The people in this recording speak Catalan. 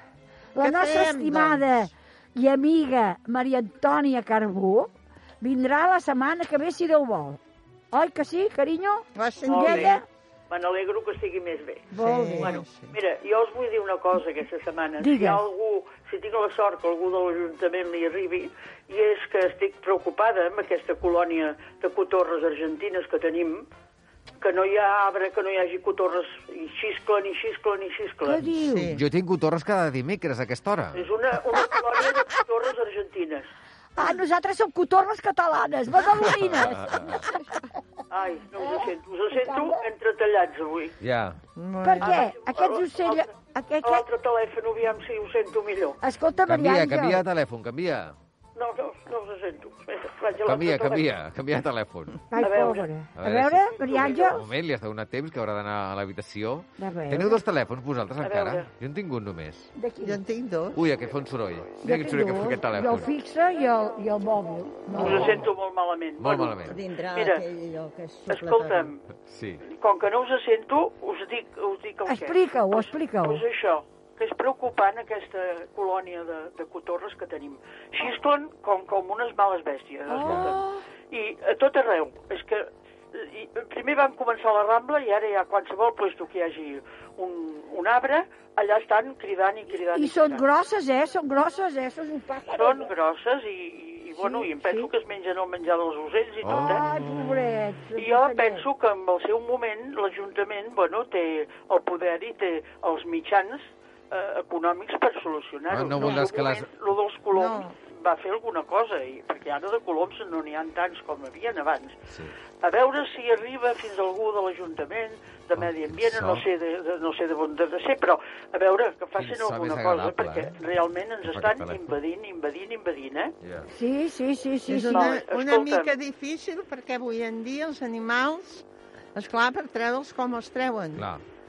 La Què nostra fem, estimada i amiga Maria Antònia Carbó vindrà la setmana que ve, si Déu vol. Oi que sí, carinyo? Va sentir... Molt bé. Mireia? Me n'alegro que estigui més bé. Molt bé. Bueno, mira, jo us vull dir una cosa aquesta setmana. Si Digues. hi ha algú, si tinc la sort que algú de l'Ajuntament li arribi, i és que estic preocupada amb aquesta colònia de cotorres argentines que tenim, que no hi ha arbre, que no hi hagi cotorres, i xisclen, i xisclen, i Què xisclen. diu? Sí. Jo tinc cotorres cada dimecres a aquesta hora. És una, una colònia de cotorres argentines. Ah, nosaltres som cotorres catalanes, Ah, badalonines. Ai, no us sento, us sento entretallats avui. Ja. per què? Aquests ocells... L'altre- Aquest, A l'altre telèfon, aviam si ho sento millor. Escolta, Maria Canvia, Àngels. canvia de telèfon, canvia. No, no, no us sento. Vaig a l'altre Canvia, telèfon. canvia, canvia de telèfon. Ai, A veure. pobra. ah. A A veure, veure, sí. Maria Un Àngels. moment, li has donat temps, que haurà d'anar a l'habitació. A veure. Teniu dos telèfons, vosaltres, A encara? veure. Jo en tinc un només. D'aquí. Jo en tinc dos. Ui, aquest fa un soroll. Jo Mira quin soroll que fa aquest jo el telèfon. fixe i el, i el mòbil. No. Us sento molt malament. Molt malament. Tindrà Mira, aquell allò que és Escolta'm, Sí. com que no us sento, us dic, us dic el què. Explica-ho, explica-ho. Doncs això, que és preocupant aquesta colònia de, de cotorres que tenim. Xisclen com, com unes males bèsties, Ah. oh. escolta'm. I a tot arreu. És que i, primer vam començar a la Rambla i ara hi ha qualsevol lloc que hi hagi un, un arbre, allà estan cridant i cridant. I són cridant. grosses, eh? Són grosses, eh? Són un pàcar. Són grosses i, i, i bueno, i em penso que es mengen el menjar dels ocells i Ah, tot, eh? Ai, pobret. I Jo penso que en el seu moment l'Ajuntament bueno, té el poder i té els mitjans eh, econòmics per solucionar-ho. Ah, no En el voldràs seu que les- moment, Lo dels coloms no. va fer alguna cosa, i, perquè ara de coloms no n'hi han tants com hi havia abans. Sí. A veure si arriba fins algú de l'Ajuntament, de Medi Ambient, Oh, quin so. no sé de, de, no sé de on de ser, però a veure que facin Quin so alguna més cosa, agradable, perquè eh? realment ens Aquest estan telèfon. invadint, invadint, invadint, eh? Ja. Sí, sí, sí, sí. És sí. una, Vale, Eh, una escolta'm. mica difícil perquè avui en dia els animals, és clar per treure'ls com els treuen. Clar.